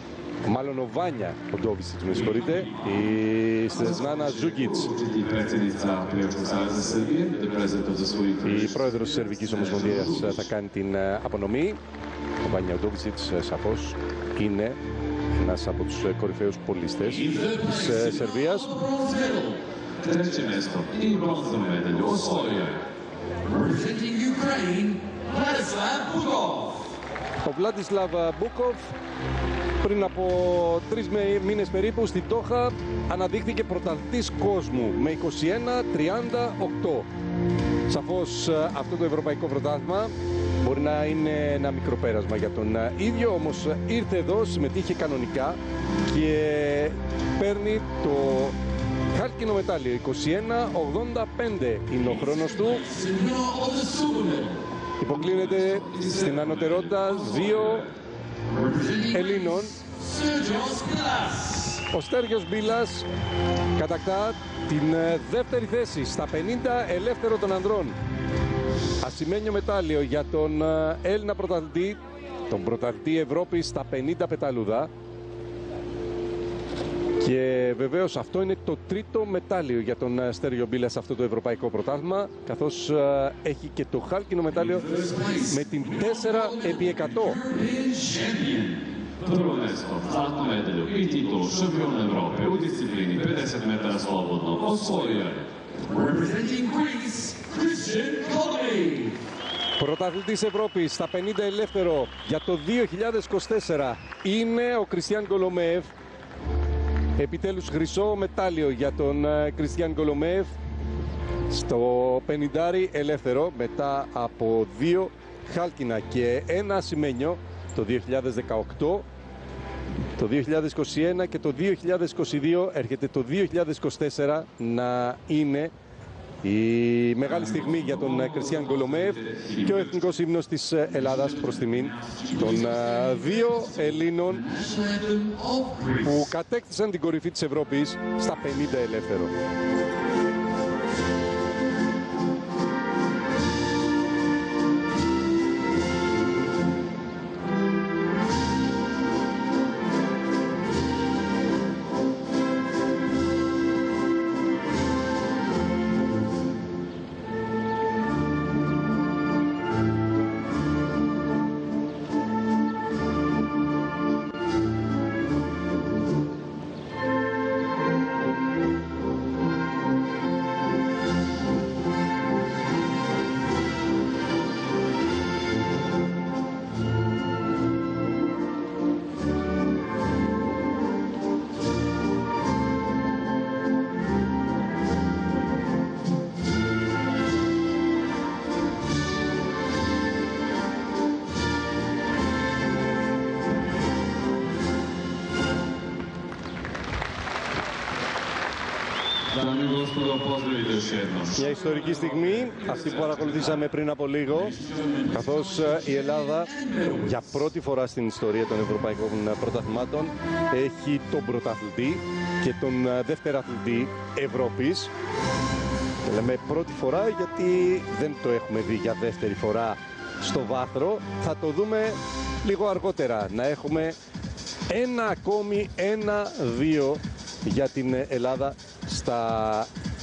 Μάλλον ο Βάνια Ουντόβισιτς, με συγχωρείτε. Η Στεσνάνα Ζούκιτς, η πρόεδρος της Σερβικής Ομοσπονδίας, θα κάνει την ε, απονομή. Ο Βάνια Ουντόβισιτς, ε, σαφώς, είναι ένας από τους ε, κορυφαίους πολίστες της ε, Σερβίας. Treće mjesto i bronzanu medalju osvojio je Representing Ukraine, Vladislav Bukov. Ο Βλάντισλαβ Μπούκοφ πριν από τρεις με- μήνες περίπου στην Τόχα αναδείχθηκε πρωταθλητής κόσμου με 21-38. Σαφώς ε, αυτό το ευρωπαϊκό πρωτάθλημα μπορεί να είναι ένα μικρό πέρασμα για τον ε, ίδιο, όμως ε, ήρθε εδώ, συμμετείχε κανονικά και παίρνει το χάλκινο μετάλλιο. 21-85 είναι ο χρόνος του. Winner of the silver medal. Υποκλίνεται στην ανωτερότητα δύο Representing Ελλήνων. Sergios Pilas. Ο Στέργιος Μπίλας κατακτά την ε, δεύτερη θέση στα 50 ελεύθερο των ανδρών. Ασημένιο μετάλλιο για τον ε, Έλληνα πρωταθλητή, τον πρωταθλητή Ευρώπης στα 50 πεταλούδα. Και βεβαίως αυτό είναι το τρίτο μετάλλιο για τον ε, Στέργιο Μπίλα σε αυτό το ευρωπαϊκό πρωτάθλημα, καθώς ε, έχει και το χάλκινο μετάλλιο με την 4 επί 100. Prvo mjesto, zlatnu medalju i titulu šampiona Evrope u disciplini 50 metara slobodno osvojio je Representing Greece, Christian Colby. Πρωταθλητής Ευρώπης στα 50 ελεύθερο για το 2024 είναι ο Κριστιαν Κολομέευ. Επιτέλους χρυσό μετάλλιο για τον ε, Κριστιαν Κολομέευ στο 50 ελεύθερο μετά από δύο χάλκινα και ένα ασημένιο το 2018 το 2021 και το 2022 έρχεται το 2024 να είναι η μεγάλη στιγμή για τον ε, Κριστιαν Κολομέευ και ο εθνικός ύμνος της ε, Ελλάδας προς τιμήν των ε, δύο Ελλήνων Anthem of Greece. που κατέκτησαν την κορυφή της Ευρώπης στα 50 ελεύθερο. Μια ιστορική στιγμή, αυτή που παρακολουθήσαμε πριν από λίγο, καθώς ε, η Ελλάδα για πρώτη φορά στην ιστορία των Ευρωπαϊκών Πρωταθλημάτων έχει τον πρωταθλητή και τον ε, δεύτερο αθλητή Ευρώπης. Και λέμε πρώτη φορά γιατί δεν το έχουμε δει για δεύτερη φορά στο βάθρο. Θα το δούμε λίγο αργότερα. Να έχουμε ένα ακόμη, ένα-δύο για την Ελλάδα στα